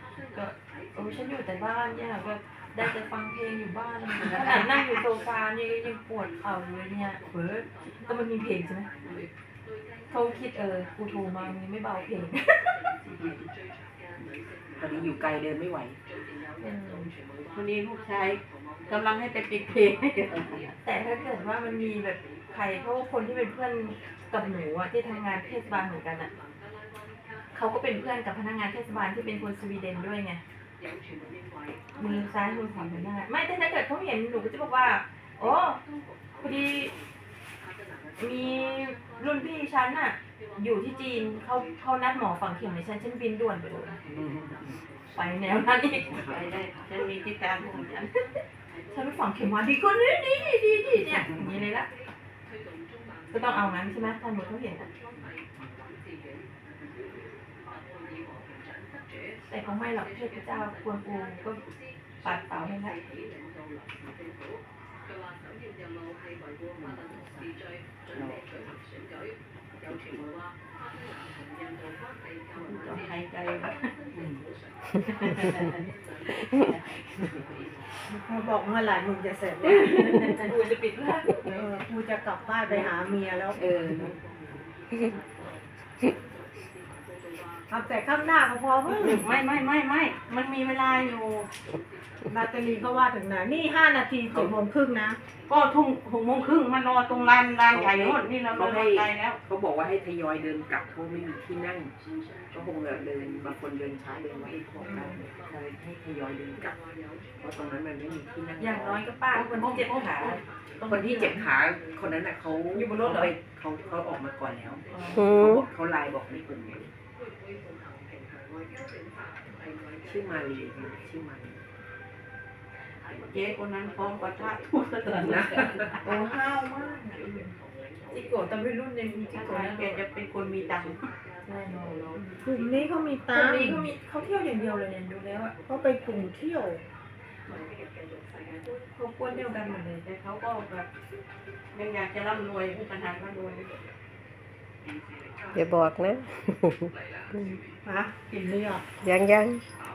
ก็โอ้ฉันอยู่แต่บ้านเนี่ยก็ได้แต่ฟังเพลงอยู่บ้านขนาดนั่งอยู่โซฟานี่ก็ยังปวดเข่าอยู่เลยเนี่ยเฮ้ยก็มันมีเพลงใช่ไหมโทรคิดเออกูโทรมามึงไม่เบาเพลง ตอนนี้อยู่ไกลเดินไม่ไหวอืมวันนี้ลูกชายกำลังให้ไปปิดเพลงแต่ถ้าเกิดว่ามันมีแบบใครเพราะว่าคนที่เป็นเพื่อนกับหนูอะที่ทำงานเทศบาลเหมือนกันอะเขาก็เป็นเพื่อนกับพนักงานเทศบาลที่เป็นคนสวีเดนด้วยไงมือซ้ายมือขวามือหน้าไม่แต่ถ้าเกิดเขาเห็นหนูก็จะบอกว่าโอ้พอดีมีรุ่นพี่ฉันอะ อยู่ที่จีนเขาเขานัดหมอฝังเข็มในฉันฉันบินด่วนไปเลยไปแนวนั้นอีกไปได้ฉันมีที่ตามของฉันฉันไปฝังเข็มมาดีคนนี้ดีดีดีเนี่ยอย่างนี้เลยละก็ต้องเอางั้นใช่ไหมถ้าหนูเขาเห็นอะแต่เขาไม่หรอกเทพเจ้ากวนอูก็ปัดเป่าให้ละจะ หายใจบบเขาบอกเมื่อไหร่มึงจะเสร็จกูจะปิดแล้วเออกูจะกลับบ้านไปหาเมียแล้วเออ ทำแต่ข้างหน้าก็พอเพิ่งไม่ไม่ไม่ไม่ มันมีเวลาอยู่ นาตาลีเขาว่าถึงไหนนี่ห้านาทีเจ็ดโมงครึ่งนะก็ทุ่มหกโมงครึ่งมารอตรงลานลานใหญ่โน่นนี่เราเดินมาไกลแล้ว เขาบอกว่าให้ทยอยเดินกลับเพราะไม่มีที่นั่ง ก็คงแบบเดินบางคนเดินช้าเดินไม่พร้อมกันเลยให้ทยอยเดินกลับ เพราะตรงนั้นมันไม่มีที่นั่งอย่างน้อยก็ป้าคนที่เจ็บขาคนที่เจ็บขาคนนั้นน่ะเขาอยู่บนรถเหรอไปเขาเขาออกมาก่อนแล้วอืมเขาบอกเขาไลน์บอกในกลุ่มอยู่ ชื่อมาลีชื่อมาลีเจ๊คนนั้นพร้อมกระทะทุกกระเตือนนะโอ้ห้าวมากจิโกะตอนเป็นรุ่นยังมีจิถ้าโกะใครนะแกจะเป็นคนมีตังค์แน่นอนกลุ่มนี้เขามีตอตันงค์นี้เขามีเขาเที่ยวอย่างเดียวเลยเนี่ยดูแล้วอะเขาไปกลุ่มเที่ยว เขากวนเดียวกันหมดเลยแต่เขาก็แบบยังอยากจะร่ำรวยผู้ปัญหาร่ำรวย อย่าบอกนะฮะกินเนื้อยังยัง